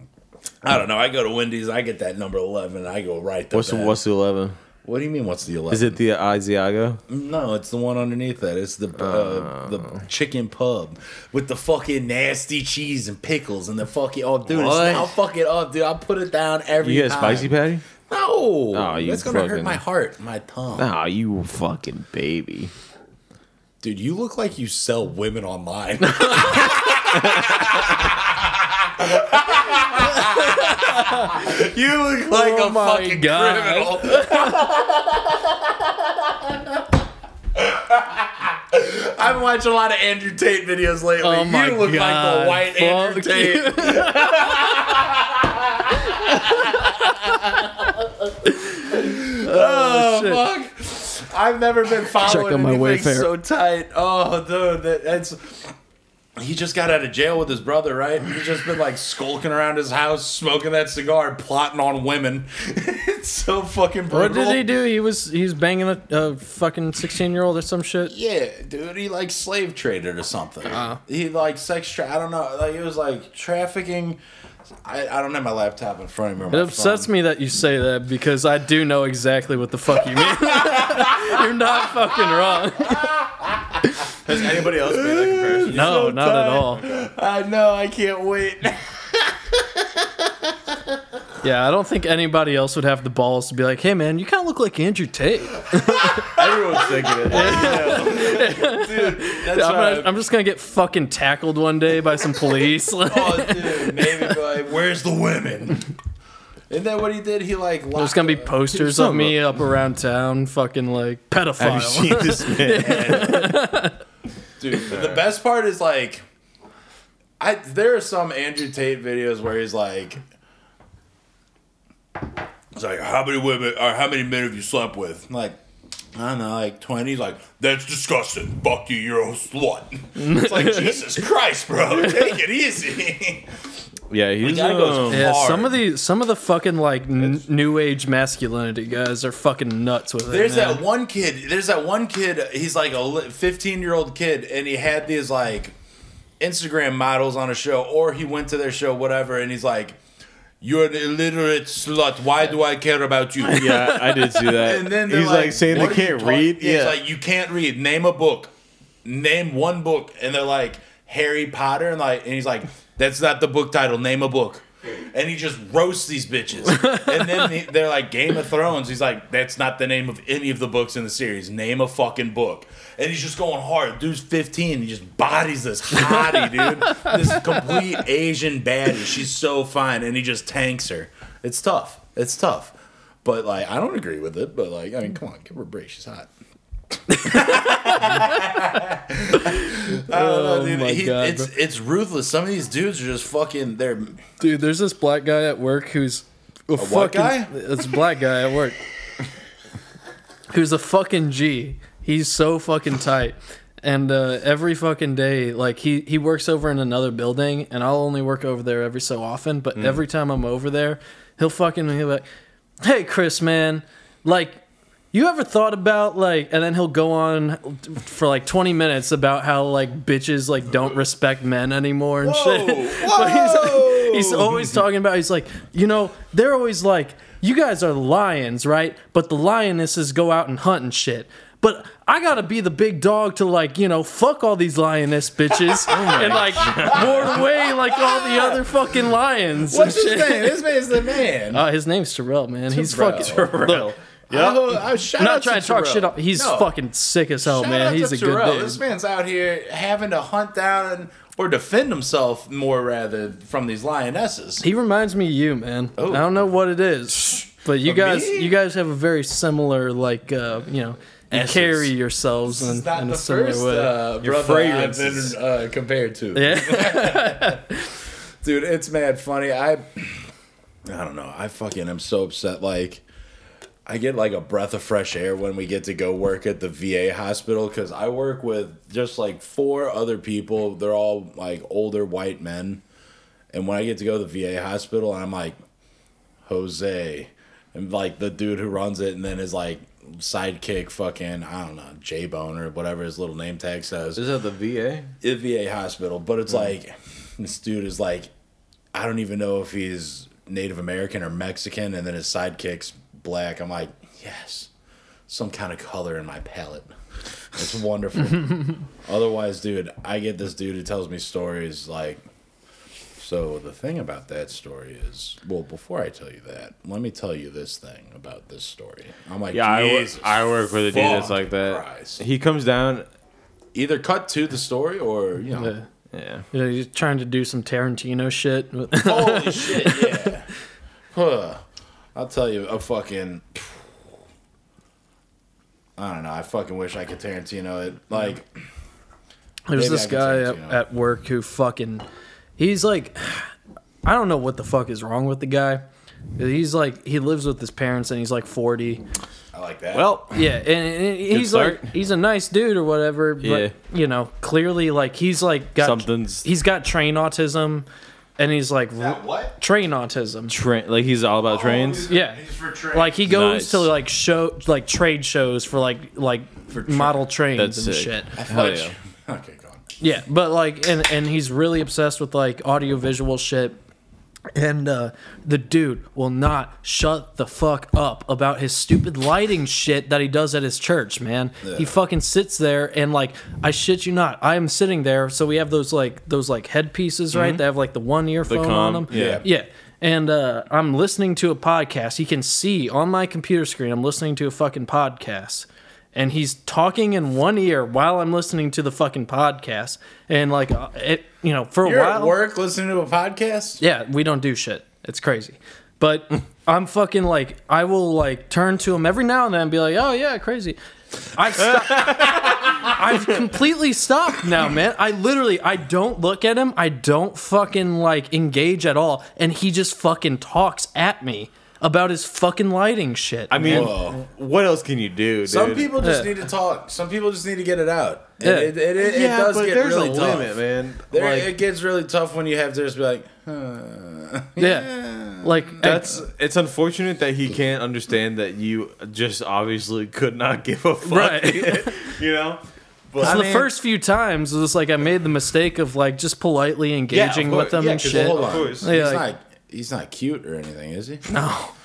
I don't know. I go to Wendy's. I get that number eleven. I go right to What's the bed. what's the eleven? What do you mean? What's the eleven? Is it the uh, Asiago? No, it's the one underneath that. It's the uh, Oh. the chicken pub with the fucking nasty cheese and pickles and the fucking oh dude, it's What? now fucking up, dude. I put it down every. You get a time. spicy patty? No, Oh, you that's gonna hurt fucking- my heart, my tongue. Nah, you fucking baby. Dude, you look like you sell women online. you look like Oh a my fucking God. criminal. I've watched a lot of Andrew Tate videos lately. Oh my you look like God. the white Andrew Fuck you. Tate. Oh, shit. fuck. I've never been following Check on my anything Wayfair. so tight. Oh, dude, that, that's. He just got out of jail with his brother, right? He's just been like skulking around his house, smoking that cigar, plotting on women. it's so fucking brutal. What did he do? He was he's banging a, a fucking sixteen year old or some shit. Yeah, dude, he like slave traded or something. Uh-huh. He like sex tra I don't know. Like it was like trafficking. I, I don't have my laptop in front of me. or my It upsets phone. me that you say that because I do know exactly what the fuck you mean. You're not fucking wrong. Has anybody else made that comparison? No, So not at tight. all. I know. I can't wait. Yeah, I don't think anybody else would have the balls to be like, "Hey, man, you kind of look like Andrew Tate." Everyone's thinking it. That's I'm, right. gonna- I'm just gonna get fucking tackled one day by some police. Oh, dude, maybe be like, where's the women? Isn't that what he did? He like locked There's gonna be up- posters Son of of me up around town, fucking like pedophile. Have you seen this man? dude. The best part is like, I there are some Andrew Tate videos where he's like, it's like how many women or how many men have you slept with? I'm like. I don't know, like twenty. Like that's disgusting. Fuck you, you're a slut. It's like Jesus Christ, bro. Take it easy. yeah, he's guy goes um, yeah, hard. some of the some of the fucking like n- new age masculinity guys are fucking nuts with it. There's man. that one kid. There's that one kid. He's like a 15 year old kid, and he had these like Instagram models on a show, or he went to their show, whatever, and he's like, "You're an illiterate slut. Why do I care about you?" Yeah, I did see that. And then they're he's like, saying they "What are you can't talking-" read. He's Yeah, like, "You can't read. Name a book. Name one book." And they're like, "Harry Potter," and like, and he's like, "That's not the book title. Name a book." And he just roasts these bitches. And then the- they're like Game of Thrones. He's like, that's not the name of any of the books in the series. Name a fucking book. And he's just going hard. Dude's 15. He just bodies this hottie, dude. This complete Asian baddie. She's so fine. And he just tanks her. It's tough. It's tough. But like, I don't agree with it. But like, I mean, come on, give her a break. She's hot. I don't know, dude. my He- God, it's it's ruthless. Some of these dudes are just fucking. They're Dude, there's this black guy at work who's a, fucking guy? It's a black guy at work who's a fucking G. He's so fucking tight. And uh, every fucking day, like he he works over in another building, and I'll only work over there every so often. But every time I'm over there, he'll fucking he'll be like, "Hey, Chris, man, like." You ever thought about like, and then he'll go on for like twenty minutes about how like bitches like don't respect men anymore and shit. But he's, he's always talking about he's like you know they're always like you guys are the lions right but the lionesses go out and hunt and shit But I gotta be the big dog to like, you know, fuck all these lioness bitches Oh and like ward away like all the other fucking lions. and What's his shit. name? This man's the man. Uh, his name's Terrell, man. He's Terrell. fucking Terrell. I, I, Oh, shout I'm out not trying to talk Terrell. shit up. He's No. fucking sick as hell, Shout out man. to He's a Terrell. good This dude. man's out here having to hunt down and, or defend himself more rather from these lionesses. He reminds me of you, man. Oh. I don't know what it is, but you Of guys, me? you guys have a very similar, like, uh, you know, you Essence. carry yourselves This is in, not in the a similar first way. uh, Your brother I've fragrances. been uh, compared to. yeah, Dude, it's mad funny. I I don't know. I fucking am so upset. Like I get like a breath of fresh air when we get to go work at the VA hospital because I work with just like four other people. They're all like older white men. And when I get to go to the VA hospital, I'm like, Jose. And like the dude who runs it and then his like sidekick fucking, I don't know, J Bone or whatever his little name tag says Is that the VA? at VA hospital, but it's Mm-hmm. like this dude is like, I don't even know if he's Native American or Mexican, and then his sidekick's black. I'm like, yes, some kind of color in my palette. It's wonderful. Otherwise, dude, I get this dude who tells me stories like. So the thing about that story is, well, before I tell you that, let me tell you this thing about this story. I'm like, Yeah, I, wo- Jesus I work with a dude that's fuck like that. Christ. He comes down. Either cut to the story or you know, yeah. Yeah. You know, he's trying to do some Tarantino shit. Holy shit, yeah. Huh. I'll tell you, a fucking. I don't know. I fucking wish I could Tarantino it. Like, There's Maybe this I can guy say at, Tarantino. at work who fucking, he's like, I don't know what the fuck is wrong with the guy. He's like, he lives with his parents and he's like 40. I like that. Well, Yeah, and, and he's start. like, he's a nice dude or whatever. But Yeah. you know, clearly, like he's like got Something's- He's got train autism, and he's like r- what? train autism. train. Like he's all about trains. Yeah. He's for trains. Like he goes Nice. to like show like trade shows for like like model trains That's and sick. shit. Hell yeah. Okay, go on. Yeah, but like, and and he's really obsessed with like audio visual shit. And uh, the dude will not shut the fuck up about his stupid lighting shit that he does at his church, man. He fucking sits there and like, I shit you not, I am sitting there. So we have those like those like headpieces, right? They have like the one earphone on comm, them. yeah. yeah. And uh, I'm listening to a podcast. He can see on my computer screen. I'm listening to a fucking podcast and he's talking in one ear while I'm listening to the fucking podcast. And like uh, it, you know, for a You're while, at work listening to a podcast? yeah, we don't do shit. It's crazy. But I'm fucking like, I will like turn to him every now and then and be like, oh yeah, crazy. I've stopped. I've completely stopped now, man. I literally, I don't look at him. I don't fucking like engage at all. And he just fucking talks at me about his fucking lighting shit. I mean, Whoa. what else can you do? Dude? Some people just Yeah. need to talk. Some people just need to get it out. It, Yeah. it, it, it, it yeah, does but get there's really a tough. limit, man. There, like, it gets really tough when you have to just be like, huh. yeah. Like, that's it's unfortunate that he can't understand that you just obviously could not give a fuck. Right. you know. So But the first few times it was like I made the mistake of like just politely engaging with them and shit. hold Of on. course. Yeah, he's like- not. He's not cute or anything, is he? No,